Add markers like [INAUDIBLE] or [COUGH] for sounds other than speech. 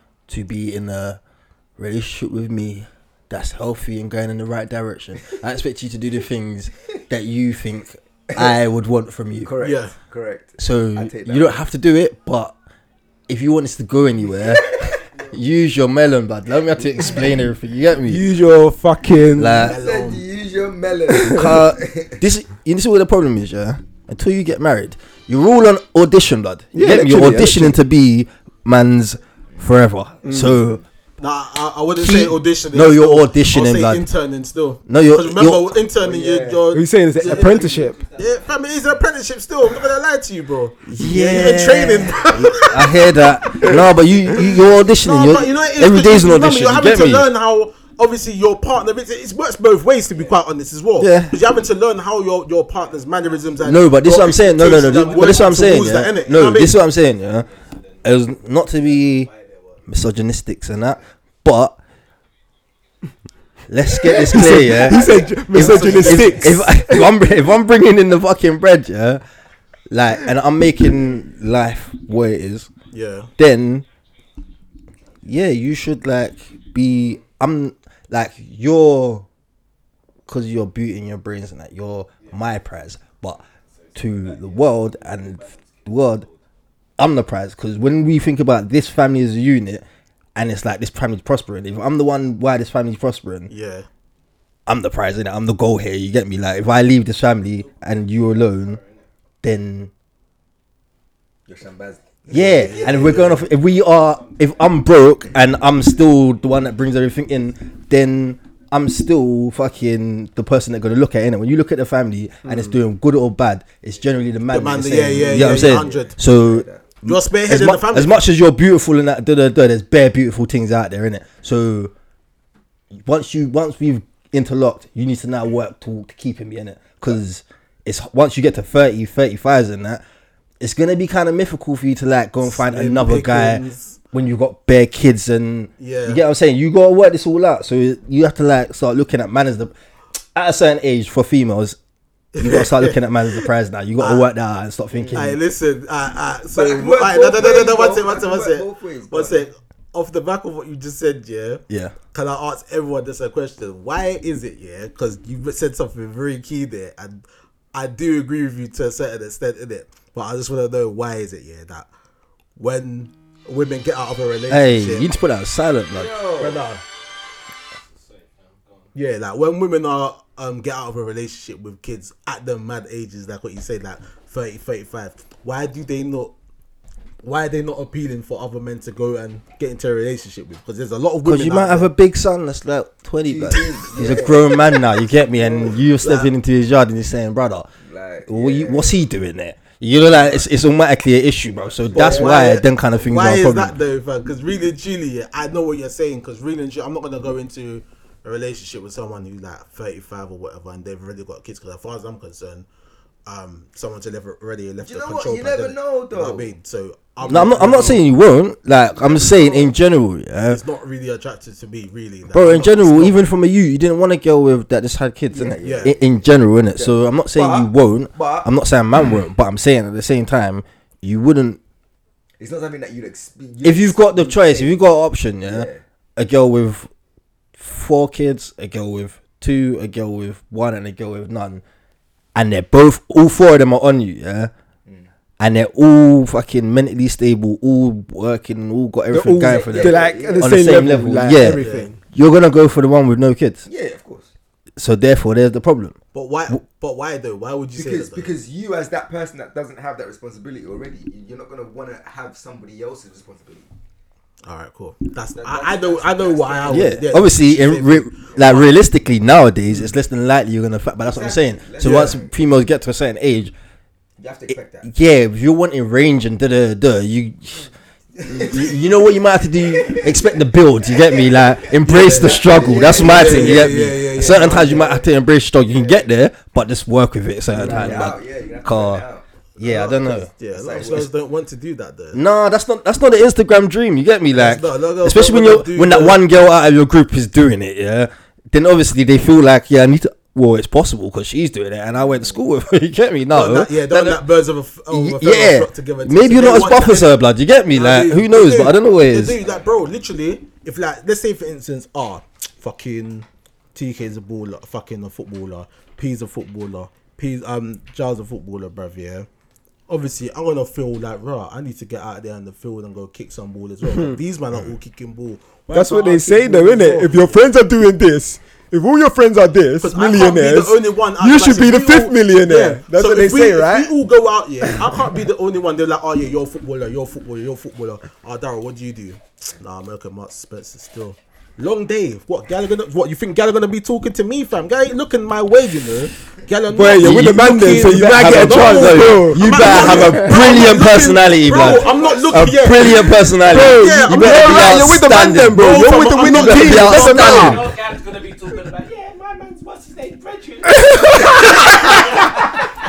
to be in a relationship with me that's healthy and going in the right direction, I expect you to do the things that you think I would want from you. Correct. Yeah. Correct. So I take that. you don't have to do it, but if you want this to go [LAUGHS] anywhere, use your melon, bud. Let me have to explain everything. You get me? Use your fucking. I Like, said you use your [LAUGHS] melon. uh, [LAUGHS] this, this is where the problem is, yeah? Until you get married, you're all on audition, blood. You Yeah, get me? You're literally, auditioning to be man's forever. So Nah, I, I wouldn't He- say auditioning. No, you're still. auditioning, I'll say lad. interning still. No, you're- 'Cause remember you're- interning. Oh, You're, yeah. you're What are you saying? Is it apprenticeship? yeah, fam. It's an apprenticeship still. I'm not gonna lie to you, bro. yeah, You're even training. I hear [LAUGHS] that. No, but you, you you're auditioning. No, you're, but you know it is every because day's an remember, audition. You're you having get to me? learn how obviously your partner. It, it works both ways to be quite honest as well. Yeah. 'Cause you're having to learn how your, your partner's mannerisms. And No, but this is what I'm saying. No, no, no. your expectations This, but this is what I'm and saying. towards Yeah. that, innit? You know no, what I mean? this is what I'm saying. Yeah, it was not to be misogynistic and that, but let's [LAUGHS] get this clear. Yeah, He said misogynistic. If, if, if I'm if I'm bringing in the fucking bread, yeah, like, and I'm making life what it is, Yeah. then yeah, you should like be. I'm like you're because you're beauty and your brains and that you're my prize, but to the world and the world, I'm the prize because when we think about this family as a unit. And it's like this family's prospering. If I'm the one why this family's prospering, Yeah. I'm the prize in it. I'm the goal here. You get me? Like if I leave this family and you alone, then You're Shambaz. yeah. And if we're going off, if we are, if I'm broke and I'm still the one that brings everything in, then I'm still fucking the person they're gonna look at. innit? when you look at the family and it's doing good or bad, it's generally the man. Mm. The man that's that- saying- yeah, yeah, you know what I'm yeah, saying. 100. So You're as, spearheading mu- the family. as much as you're beautiful and that, duh, duh, duh, there's bare beautiful things out there, innit? So once you once we've interlocked, you need to now work to, to keeping me in it because it's once you get to 30, 35s and that, it's gonna be kind of mythical for you to like go and find Slim another guy pickings. when you got bare kids and Yeah. you get what I'm saying. You gotta work this all out, so you have to like start looking at man as the at a certain age for females. You gotta start looking at man as the prize now. [LAUGHS] You gotta work that out and stop thinking. Aye, listen. Aye, aye. So, But it can work aye, no, no, both no, no, ways, no. One though. sec, one It can work sec, one sec. both ways, One though. sec. Off the back of what you just said, yeah. yeah, Can I ask everyone this a question? Why is it, yeah? Because you said something very key there, and I do agree with you to a certain extent in it. But I just want to know why is it, yeah, that when women get out of a relationship, hey, you need to put that on silent, blood. Brother, Sorry, fam, go on. yeah, like when women are um get out of a relationship with kids at the mad ages, like what you say, like 30, 35, why do they not? Why are they not appealing for other men to go and get into a relationship with? Because there's a lot of women. Because you out might there- have a big son that's like 20, blood. He's a grown man now, you get me? And you're stepping into his yard and you're saying, brother, Like, what you, yeah. what's he doing there? You know, like, it's, it's automatically an issue, bro. So that's why, them kind of things Why are a is problem. that though, fam? Because really, and truly, yeah, I know what you're saying. Because really, and truly, I'm not gonna go into a relationship with someone who's like 35 or whatever, and they've already got kids. Because as far as I'm concerned, um, someone's never already left Do the you know what? control. You by never then. know, You know what though. I mean, so I'm No, I'm not, I'm not saying you won't. Like, I'm saying in general, yeah. it's not really attractive to me, really. like, Bro, I'm in not- general, even from a you, you didn't want a girl with that just had kids, innit? Yeah. In, in general, innit? So I'm not saying you But- won't. but- I'm not saying man won't. But I'm saying at the same time, you wouldn't It's not something that you'd expect. if you've got the choice, if you've got an option, yeah, Yeah. a girl with four kids, a girl with two, a girl with one, and a girl with none, and they're both, all four of them are on you, yeah, Mm. and they're all fucking mentally stable, all working, all got They're everything all going for them. they're like at the On same, level, like yeah. everything. You're gonna go for the one with no kids, yeah, of course. so therefore there's the problem. But why? But why though? Why would you Because say that? though? because you as that person that doesn't have that responsibility already, you're not gonna want to have somebody else's responsibility. all right, cool. That's I, I know I know why Oh, I would. Yeah, yeah, obviously, in same. re- like realistically nowadays, it's less than likely you're gonna. Fa- but that's what I'm Exactly. saying. So Yeah. once females get to a certain age, You have to expect that. yeah, if you're wanting range and da da da, you, you you know what you might have to do. Expect the build. You get me? Like embrace the struggle. That's my yeah, thing. You yeah, get yeah, me? yeah, yeah. certain times you might have to embrace struggle. You can get there, but just work with it. Certain times, Yeah, but yeah, you're gonna have to car. work it out. yeah, I don't know. Yeah, a lot of That's girls like- don't want to do that though. Nah, that's not that's not the Instagram dream. You get me? Like, not, no, no, especially when but you're when I do when that the- one girl out of your group is doing it, yeah. Then obviously they feel like, yeah, I need to. Well, it's possible because she's doing it, and I went to school with her. [LAUGHS] You get me? Oh, No, Don't that- yeah, don't That- let birds of a, f- oh, of Y- a feather yeah, flock together. maybe you're not as buff as her, blood. You get me? Like, who knows? But I don't know where it is. Dude, like, bro, literally, if like, let's say for instance, ah, fucking TK's a baller, fucking a footballer, P's a footballer, P's um, Giles a footballer, bruv. Yeah. Obviously, I'm gonna feel like, rah, I need to get out there on the field and go kick some ball as well. [LAUGHS] Like, these men are all kicking ball. Why That's can't what I they kick say, ball though, as innit? well? If your friends are doing this, if all your friends are this 'Cause I can't be millionaires, the only one. you like, should so be the we all- fifth millionaire. yeah. That's So what they if we- say, if right? We all go out, yeah. I can't be the only one. They're like, oh yeah, you're a footballer, you're a footballer, you're a footballer. Oh, Daryl, what do you do? Nah, I'm looking Mark Spencer still. Long day. What Gala gonna? What you think Gala gonna be talking to me, fam? Gala ain't looking my way, you know. Gala, Boy, not- you're with the man then, so you might get a chance, bro. You I'm not better have looking- a brilliant bro, I'm not personality, looking- bro. Bro, I'm not A looking. yeah. brilliant personality. Bro, Yeah, you I'm better all be right, you're with the man outstanding, then, bro. Bro, You're with the I'm winning not team. That's gonna be the outstanding. matter. No guy's gonna be talking about, yeah, my man's what's his name, [LAUGHS] Bridget.